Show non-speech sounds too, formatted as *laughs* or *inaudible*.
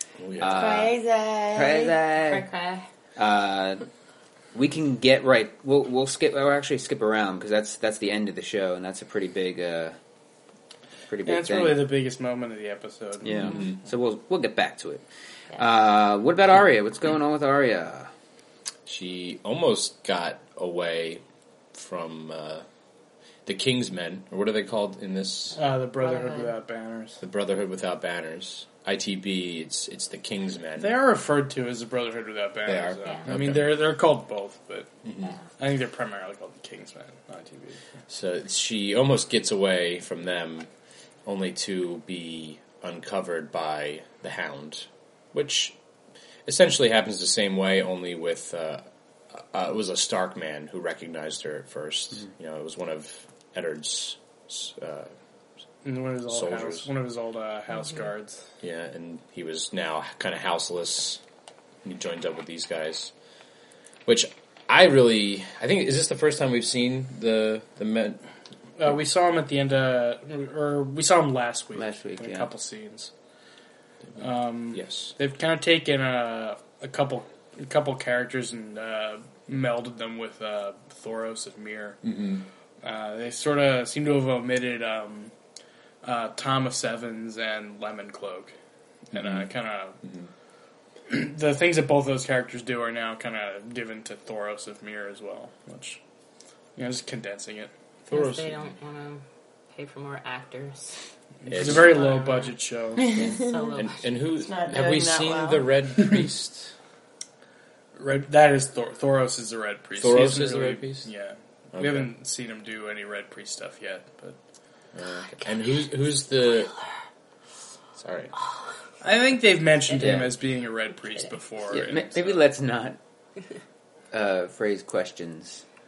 Oh, yeah. Uh, Crazy. crazy. Cry, *laughs* cry. Uh, we can get right. We'll we'll skip. We'll actually skip around because that's that's the end of the show, and that's a pretty big, uh, pretty big Yeah, that's thing. really the biggest moment of the episode. yeah. Mm-hmm. So we'll we'll get back to it. Yeah. Uh, what about Arya? What's going on with Arya? She almost got away from uh, the King's Men, or what are they called in this? Uh, the Brotherhood Brotherhood. Without Banners. The Brotherhood Without Banners, ITB. It's it's the King's Men. They are referred to as the Brotherhood Without Banners. are. though. Yeah. I mean, Okay. they're they're called both, but Mm-hmm. Yeah. I think they're primarily called the Kingsmen on TV. So she almost gets away from them, only to be uncovered by the Hound, which essentially happens the same way, only with uh, uh, it was a Stark man who recognized her at 1st You know, it was one of Eddard's. Uh, And one of his old Soldiers. house, one of his old uh, house Mm-hmm. guards. Yeah, and he was now kind of houseless. He joined up with these guys, which I really, I think, is this the first time we've seen the the men? Uh, we saw him at the end of, or we saw him last week. Last week, in a yeah. couple scenes. Yes, They've kind of taken a, a couple, a couple characters and uh, melded them with uh, Thoros of Mir. Mm-hmm. Uh, they sort of seem to have omitted um, uh, Thomas Evans and Lemon Cloak, and Mm-hmm. uh, kind of. *clears throat* The things that both those characters do are now kind of given to Thoros of Mir as well, which you know, just condensing it. Since they don't want to pay for more actors. It's it's a very low budget show. It's *laughs* so *laughs* low. And, and who not have we doing that seen well. the Red Priest? Red. That is Thor- Thoros is the Red Priest. He Thoros hasn't is the Red Priest? Yeah, we Okay. haven't seen him do any Red Priest stuff yet, but Uh, and who's who's the? Sorry, I think they've mentioned him Yeah. as being a Red Priest before. Yeah, and ma- maybe let's not uh, phrase questions.